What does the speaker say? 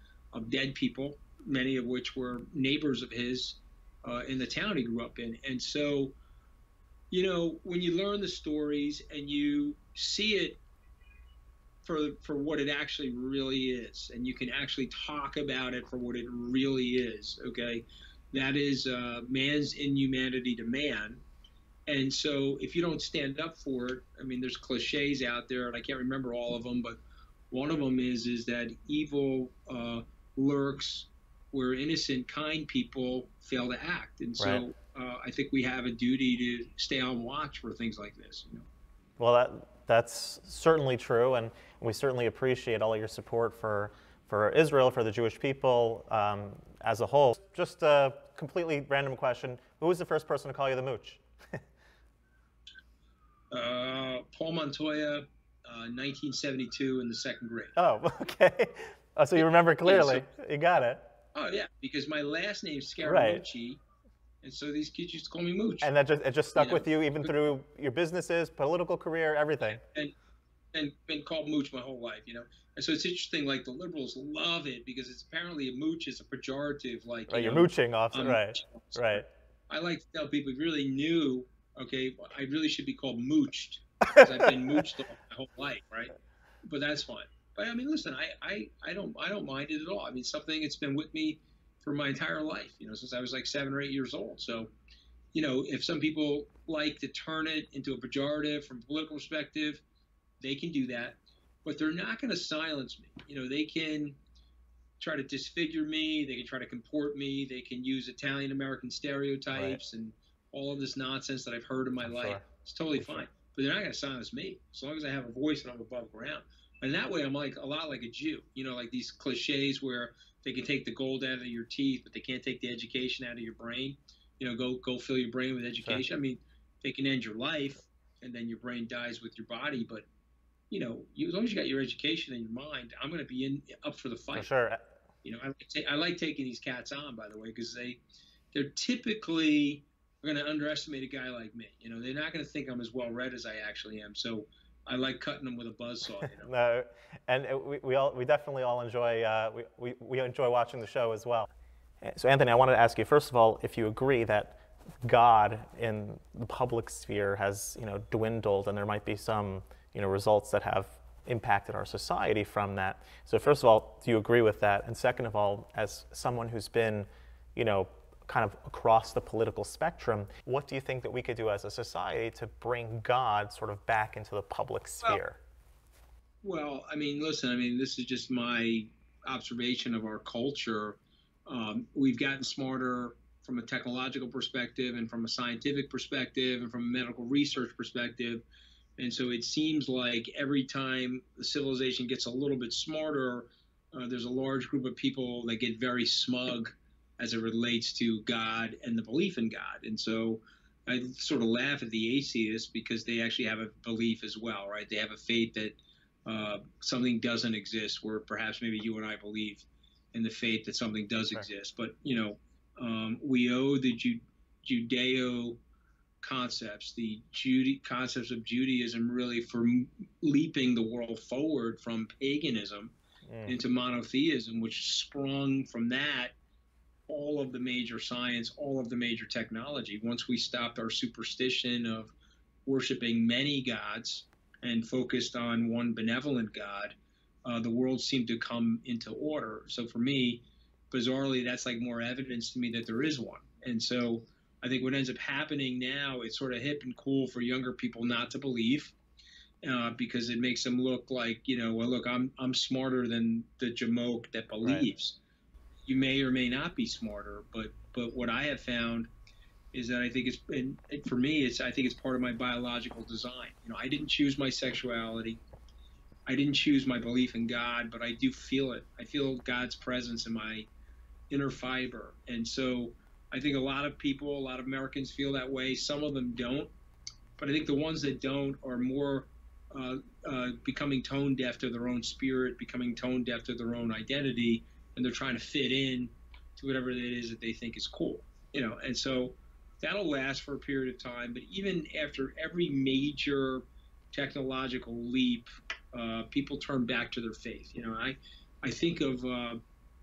of dead people, many of which were neighbors of his uh, in the town he grew up in, and so you know, when you learn the stories and you see it for for what it actually really is, and you can actually talk about it for what it really is. Okay, that is uh, man's inhumanity to man. And so, if you don't stand up for it, I mean, there's cliches out there, and I can't remember all of them, but one of them is is that evil uh, lurks where innocent, kind people fail to act, and so. Right uh, I think we have a duty to stay on watch for things like this. You know? Well, that that's certainly true, and we certainly appreciate all your support for for Israel, for the Jewish people um, as a whole. Just a completely random question: Who was the first person to call you the Mooch? uh, Paul Montoya, uh, 1972, in the second grade. Oh, okay. Oh, so you remember clearly. Yeah, so, you got it. Oh yeah, because my last name Scaramucci. Right and so these kids used to call me Mooch. And that just it just stuck with you even through your businesses, political career, everything. And and been called Mooch my whole life, you know. And so it's interesting, like the liberals love it because it's apparently a mooch is a pejorative, like right, you are mooching off, um, right, right. I like to tell people, if you really knew, okay, I really should be called mooched because I've been mooched my whole life, right? But that's fine. But I mean, listen, I, I, I don't, I don't mind it at all. I mean, something that's been with me for my entire life, you know, since I was like seven or eight years old. So, you know, if some people like to turn it into a pejorative from a political perspective, they can do that. But they're not going to silence me. You know, they can try to disfigure me, they can try to comport me, they can use Italian American stereotypes right. and all of this nonsense that I've heard in my I'm life. Sure. It's totally I'm fine. Sure. But they're not going to silence me as long as I have a voice and I'm above ground. And that way, I'm like a lot like a Jew. You know, like these cliches where they can take the gold out of your teeth, but they can't take the education out of your brain. You know, go go fill your brain with education. I mean, they can end your life, and then your brain dies with your body. But you know, you, as long as you got your education and your mind, I'm going to be in up for the fight. For sure. You know, I, I like taking these cats on, by the way, because they they're typically going to underestimate a guy like me. You know, they're not going to think I'm as well read as I actually am. So I like cutting them with a buzzsaw. You know? no, and we, we all we definitely all enjoy uh, we, we, we enjoy watching the show as well. So Anthony, I wanted to ask you first of all if you agree that God in the public sphere has you know dwindled, and there might be some you know results that have impacted our society from that. So first of all, do you agree with that? And second of all, as someone who's been you know kind of across the political spectrum, what do you think that we could do as a society to bring God sort of back into the public sphere? Well, well I mean, listen, I mean, this is just my observation of our culture. Um, we've gotten smarter from a technological perspective and from a scientific perspective and from a medical research perspective. And so it seems like every time the civilization gets a little bit smarter, uh, there's a large group of people that get very smug as it relates to God and the belief in God. And so I sort of laugh at the atheists because they actually have a belief as well, right? They have a faith that uh, something doesn't exist, where perhaps maybe you and I believe in the faith that something does exist. But, you know, um, we owe the Ju- Judeo concepts, the Jude- concepts of Judaism, really for m- leaping the world forward from paganism mm. into monotheism, which sprung from that all of the major science, all of the major technology. Once we stopped our superstition of worshiping many gods and focused on one benevolent God, uh, the world seemed to come into order. So for me, bizarrely, that's like more evidence to me that there is one. And so I think what ends up happening now, it's sort of hip and cool for younger people not to believe. Uh, because it makes them look like you know well look I'm I'm smarter than the jamoke that believes, you may or may not be smarter. But but what I have found is that I think it's and for me it's I think it's part of my biological design. You know, I didn't choose my sexuality. I didn't choose my belief in God, but I do feel it. I feel God's presence in my inner fiber. And so I think a lot of people, a lot of Americans feel that way. Some of them don't. But I think the ones that don't are more uh, uh, becoming tone deaf to their own spirit, becoming tone deaf to their own identity, and they're trying to fit in to whatever it is that they think is cool, you know. And so that'll last for a period of time. But even after every major technological leap, uh, people turn back to their faith. You know, I I think of uh,